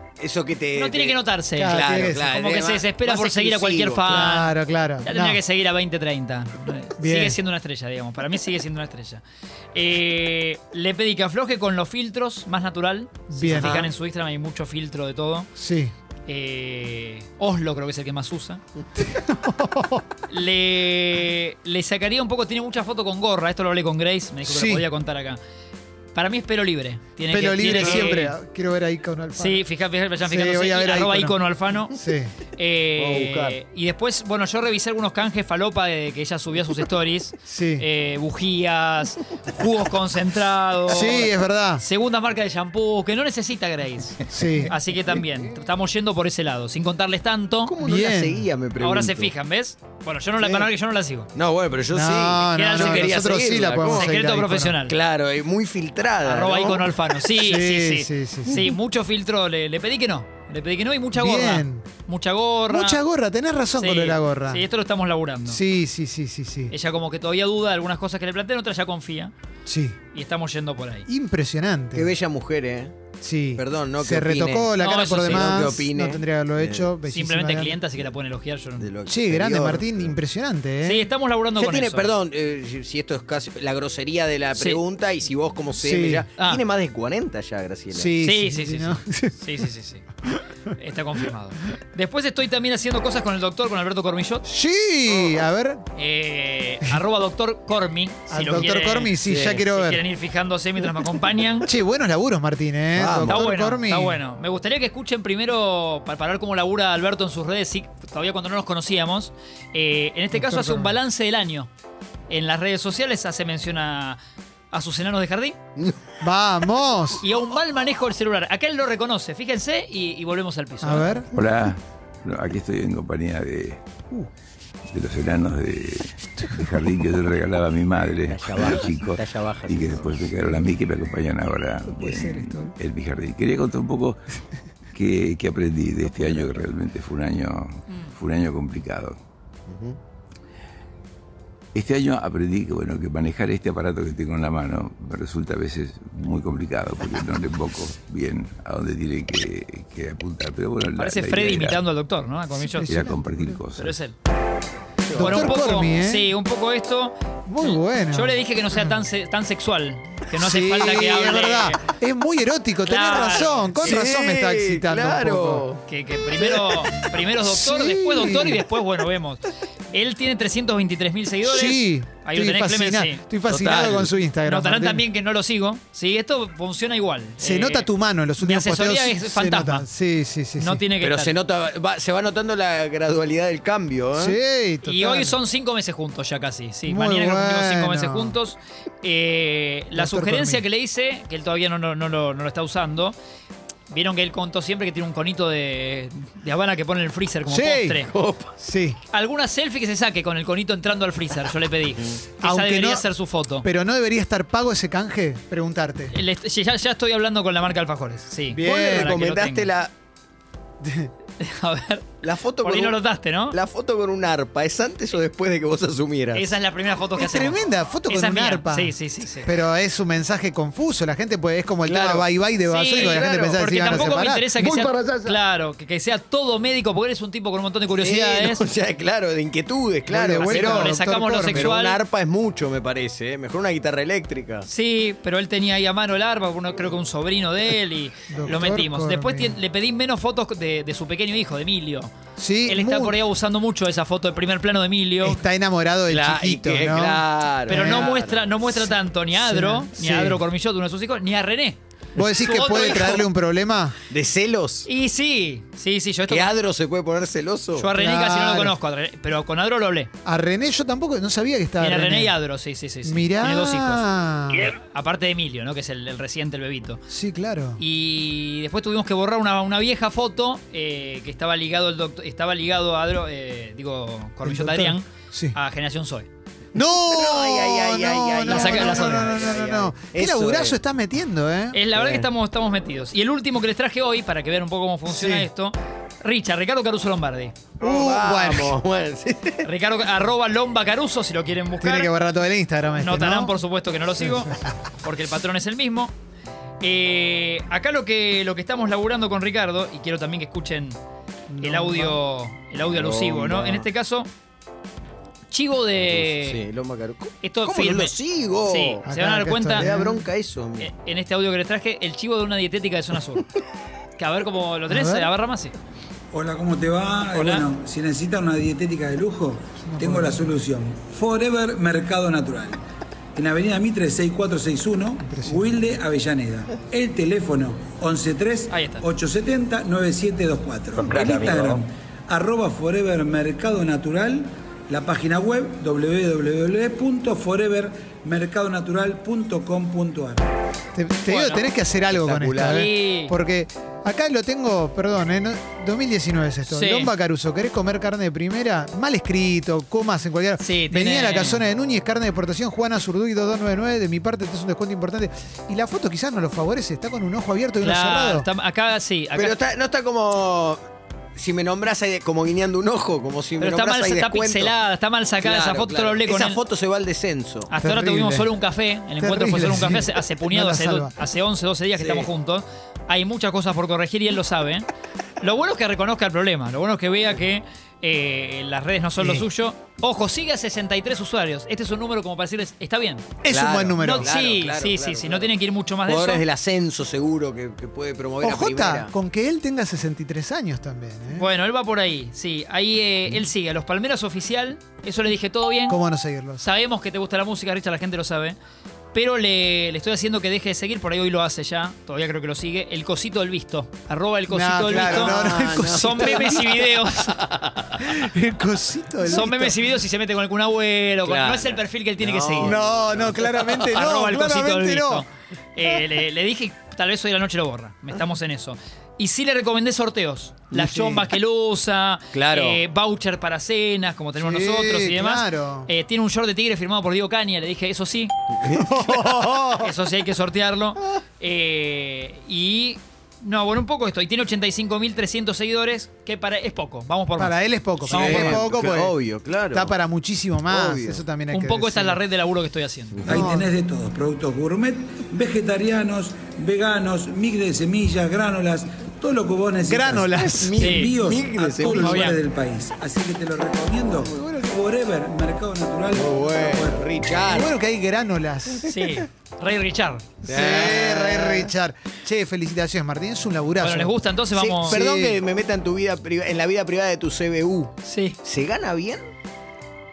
Eso que te. No tiene te- que notarse. Claro, Eh, Claro, tiene que claro. ser. Como es que se más- desespera más por seguir a cualquier exclusivo, fan. Claro, claro. Ya tendría No. que seguir a 20-30. Bien. Sigue siendo una estrella, digamos. Para mí sigue siendo una estrella. Eh, le pedí que afloje con los filtros, más natural. Si se Bien. Ah. fijan Ajá. en su Instagram hay mucho filtro de todo. Sí. Eh, Oslo creo que es el que más usa. le, le sacaría un poco, tiene mucha foto con gorra. Esto lo hablé con Grace, me dijo que Sí. lo podía contar acá. Para mí es pelo libre. Tiene Pelo que- libre tiene que- siempre. Quiero ver ahí con Alfa. Sí, fíjate, fíjate, Sí, voy a ver a arroba Icono. icono alfano. Sí. Eh, Voy a buscar. y después, bueno, yo revisé algunos canjes falopa de que ella subía sus stories. Sí. Eh, bujías, jugos concentrados. Sí, es verdad. Segunda marca de shampoo, que no necesita Grace. Sí. Así que también, estamos yendo por ese lado, sin contarles tanto. ¿Cómo no Bien. la seguía, me pregunto? Ahora se fijan, ¿ves? Bueno, yo no la, Sí. palabra que yo no la sigo. No, bueno, pero yo No, sí. no, Queda no, yo quería nosotros sí seguirla, la podemos ¿cómo? seguir a Secreto Icono. profesional. Claro, y muy filtrada. Arroba Ah, ¿no? icono alfano. Sí, sí, sí. Sí, sí, sí, sí. Sí, mucho filtro. Le, le pedí que no. Le pedí que no y mucha gorra. Bien. Mucha gorra. Mucha gorra, tenés razón Sí, con lo de la gorra. Sí, esto Eh, lo estamos laburando. Sí, sí, sí, sí, sí. Ella como que todavía duda de algunas cosas que le plantean, otras ya confía. Sí. Y estamos yendo por ahí. Impresionante. Qué bella mujer, ¿eh? Sí. Perdón, no, que Se opine. retocó la No, cara eso por sí, no, demás. que opine. Eh, No tendría que haberlo hecho. Bellísima Simplemente gran- clienta, así que la pueden elogiar. Yo no- De lo Sí, grande exterior. Martín, impresionante, ¿eh? Sí, estamos laburando Ya con tiene, eso. perdón, eh, si- si esto es casi la grosería de la Sí. pregunta y si vos como CM Sí. ya. Ah. Tiene más de 40 ya, Graciela. Sí, Sí, sí, sí. ¿no? Sí, sí, sí. sí. Está confirmado. Después estoy también haciendo cosas con el doctor, con Alberto Cormillot. Sí, a ver. Eh, arroba doctor Cormi. Si Al lo doctor quieren- Cormi, sí, ya quiero si ver. quieren ir fijándose mientras me acompañan. Che, buenos laburos, Martín, ¿eh? Vamos. Doctor Está bueno, Cormi. está bueno. Me gustaría que escuchen primero, para, para ver cómo labura Alberto en sus redes, sí, todavía cuando no nos conocíamos. Eh, en este caso hace un balance del año. En las redes sociales hace mención a, a sus enanos de jardín Vamos. y a un mal manejo del celular. Acá él lo reconoce, fíjense, y, y volvemos al piso. ¿eh? A ver. Hola, No, aquí estoy en compañía de, de los enanos de, de jardín que yo le regalaba a mi madre, de chico, talla baja, y que sí. después me quedaron a mí que me acompañan ahora en, en mi jardín. Quería contar un poco qué, qué aprendí de este año, que realmente fue un año, Mm. fue un año complicado. Este año aprendí que, bueno, que manejar este aparato que tengo en la mano me resulta a veces muy complicado porque no le invoco bien a dónde tiene que, que apuntar. Pero bueno, la- Parece la Freddy idea era- imitando al doctor, ¿no? A Cormillot. era compartir cosas. Pero es él. Doctor un poco, Cormi, ¿eh? sí, un poco esto. Muy bueno. Yo le dije que no sea tan, se- tan sexual, que no hace Sí, falta que hable. Es verdad. Es muy erótico. Claro. Tenés razón. Con Sí, razón me está excitando. un claro. poco. Que, que primero, primero es doctor, Sí. después doctor y después, bueno, vemos. Él tiene 323 mil seguidores. Sí. Ahí lo estoy, tenés, fascina- Clemen, sí. estoy fascinado Total. con su Instagram. Notarán Martín. también que no lo sigo. Sí, esto funciona igual. Se Eh, nota tu mano en los mi últimos asesoría posteos. es se fantasma. nota. Sí, sí, sí. No sí. tiene que Pero estar. se nota, va- se va notando la gradualidad del cambio, ¿eh? Sí, total. Y hoy son cinco meses juntos ya casi. Sí, Muy mañana creo que cumplimos cinco bueno. meses juntos. Eh, la Doctor sugerencia Fermín. que le hice, que él todavía no, no- no lo, no lo está usando, vieron que él contó siempre que tiene un conito de, de Habana que pone en el freezer como Sí. postre. Opa. Sí. Alguna selfie que se saque con el conito entrando al freezer, yo le pedí. Esa Aunque debería no- ser su foto. Pero no debería estar pago ese canje, preguntarte. Le est- Ya, ya estoy hablando con la marca Alfajores. Sí. Bien. Vos le Para que lo recomendaste tenga. la, A ver, la foto por con ahí no un- notaste, ¿no? la foto con un arpa. ¿Es antes o después de que vos asumieras? Esa es la primera foto que Es hacemos. tremenda, foto con Esa es un mía. arpa. Sí, sí, sí. sí. Pero es un mensaje confuso. La gente puede, es como el Claro. tema bye bye de Basólico. la claro, gente pensaba que se porque iban a tampoco me separar. interesa que Voy para sea, allá, ya. claro, que, que sea todo médico, porque eres un tipo con un montón de curiosidades. Sí, Eh, no, o sea, claro, de inquietudes, claro. de vuelta, pero, le sacamos lo Cormi. pero sexual. una arpa es mucho, me parece. ¿eh? Mejor una guitarra eléctrica. Sí, pero él tenía ahí a mano el arpa, uno, creo que un sobrino de él, y lo Doctor metimos. Cormí. Después tien- le pedí menos fotos de, de su pequeño hijo, de Emilio. Sí, él está muy- por ahí abusando mucho de esa foto de primer plano de Emilio. Está enamorado del Cla- y chiquito, que- ¿no? Claro. pero no claro. muestra, no muestra tanto ni a Adro, Sí, ni sí. a Adro Cormillot, uno de sus hijos, ni a René. ¿Vos decís Su que otro puede hijo. traerle un problema? ¿De celos? Y sí, sí, sí, yo esto. ¿Que Adro se puede poner celoso? Yo a René casi no lo Claro. conozco, a René- pero con Adro lo hablé. A René yo tampoco, no sabía que estaba Tiene a René. René y Adro, sí, sí, sí. sí. Mirá. Tiene dos hijos. Aparte de Emilio, ¿no? Que es el, el reciente, el bebito. Sí, claro. Y después tuvimos que borrar una, una vieja foto eh, que estaba ligado el doctor, estaba ligado a Adro, eh, digo, Corbillot doctor. Adrián, Sí. a Generación Soy. ¡No! Ay, ay, ay, no, ay, ay, no, la no, saca- la no, saca. no, no, no, no. Ay, ay, ay. Qué Eso laburazo es. estás metiendo, ¿eh? Es la verdad Sí. que estamos, estamos metidos. Y el último que les traje hoy, para que vean un poco cómo funciona Sí. esto, Richard, Ricardo Caruso Lombardi. Uh, Vamos, bueno. bueno, sí. Ricardo arroba Lomba Caruso, si lo quieren buscar. Tiene que borrar todo el Instagram este, Notarán, ¿no? por supuesto, que no lo sigo, porque el patrón es el mismo. Eh, acá lo que, lo que estamos laburando con Ricardo, y quiero también que escuchen el audio, el audio alusivo, ¿no? Lomba. En este caso, chivo Sí, de. Loma Caruso. eh, Esto es ¿Cómo firme. no lo sigo? Sí, se Acá, van a dar acá cuenta está. Me da bronca eso. a mí. eh, en este audio que les traje, el chivo de una dietética de zona sur. Que a ver cómo lo tenés, A ver. la barra más. sí. Hola, ¿cómo te va? Eh, Hola. Bueno, si necesitan una dietética de lujo, tengo la solución. Forever Mercado Natural. En Avenida Mitre 6461, Wilde, Avellaneda. El teléfono Ahí está. 113870-9724. El Comprala, Instagram, amigo. arroba Forever Mercado Natural. La página web www.forevermercadonatural.com.ar. Te, te Bueno. digo, tenés que hacer algo con esto, Espectacular. ¿eh? Sí. Porque acá lo tengo, perdón, ¿eh? No- 2019 es esto. Sí. Lomba Caruso, ¿querés comer carne de primera? Mal escrito, comas en cualquier. Sí, Venía tiene- a la casona de Núñez, carne de exportación, Juana Zurduy 2299, de mi parte te es un descuento importante. Y la foto quizás no lo favorece, está con un ojo abierto y uno cerrado. Claro, está- acá sí, acá Pero está- no está como. Si me nombrás ahí, como guiñando un ojo, como si me Pero está nombrás mal, ahí está descuento. pixelada, está mal sacada esa Claro, foto, yo claro. lo hablé con Esa él. Ah, foto se va al descenso. Hasta ahora Terrible. tuvimos solo un café, el encuentro fue Terrible, solo un sí. café hace, hace puñado, No la hace, do- salva. hace 11, 12 días que Sí. estamos juntos. Hay muchas cosas por corregir y él lo sabe. Lo bueno es que reconozca el problema, lo bueno es que vea que eh, las redes no son lo suyo. Ojo, sigue a 63 usuarios. Este es un número como para decirles, está bien. Es un buen número. No, Claro, sí, claro, sí, claro, sí, sí, claro. no tienen que ir mucho más de eso. Oh, Jugadores del ascenso, seguro, que, que puede promover a primera. OJ, con que él tenga 63 años también. ¿eh? Bueno, él va por ahí, sí. Ahí eh, él sigue. A los Palmeras oficial, eso le dije todo bien. ¿Cómo no seguirlo? Sabemos que te gusta la música, Richard, la gente lo sabe. Pero le, le estoy haciendo que deje de seguir, por ahí hoy lo hace ya, todavía creo que lo sigue. El cosito del visto. Arroba el cosito No, del claro, visto. no, no, el Son memes y videos. El cosito del Son visto. memes y videos y se mete con algún abuelo. con- Claro. No es el perfil que él tiene que No. seguir. No, no, claramente no. Arroba el cosito claramente del no. visto. Eh, le, le dije, tal vez hoy a la noche lo borra. Estamos en eso. Y sí le recomendé sorteos. Las Sí. chombas que él usa. Claro. eh, voucher para cenas, como tenemos Sí, nosotros y demás. claro. Eh, tiene un short de tigre firmado por Diego Caña. Le dije, eso sí. eso sí, hay que sortearlo. Eh, y... No, bueno, un poco esto. Y tiene 85.300 seguidores, que para es poco. Vamos por más. Para él es poco. Para Sí, él es poco, que pues, obvio, claro. Está para muchísimo más. Obvio. Eso también hay Un que poco esta es decirlo. la red de laburo que estoy haciendo. Ahí No. tenés de todos, productos gourmet, vegetarianos, veganos, mix de semillas, gránulas, todo lo que vos necesitas. Gránulas. Mil Sí. envíos Mix de a todos semillas. los lugares Fabián. del país. Así que te lo recomiendo. Forever, Mercado Natural. Muy Oh, bueno, Lo Richard. Bueno que hay gránulas. Sí, Sí, Rey Richard. Rey Richard. Che, felicitaciones, Martín. Es un laburazo. Bueno, ¿les gusta? Entonces Sí, vamos. perdón Sí. que me meta en tu vida priva- en la vida privada de tu CBU. Sí. ¿Se gana bien?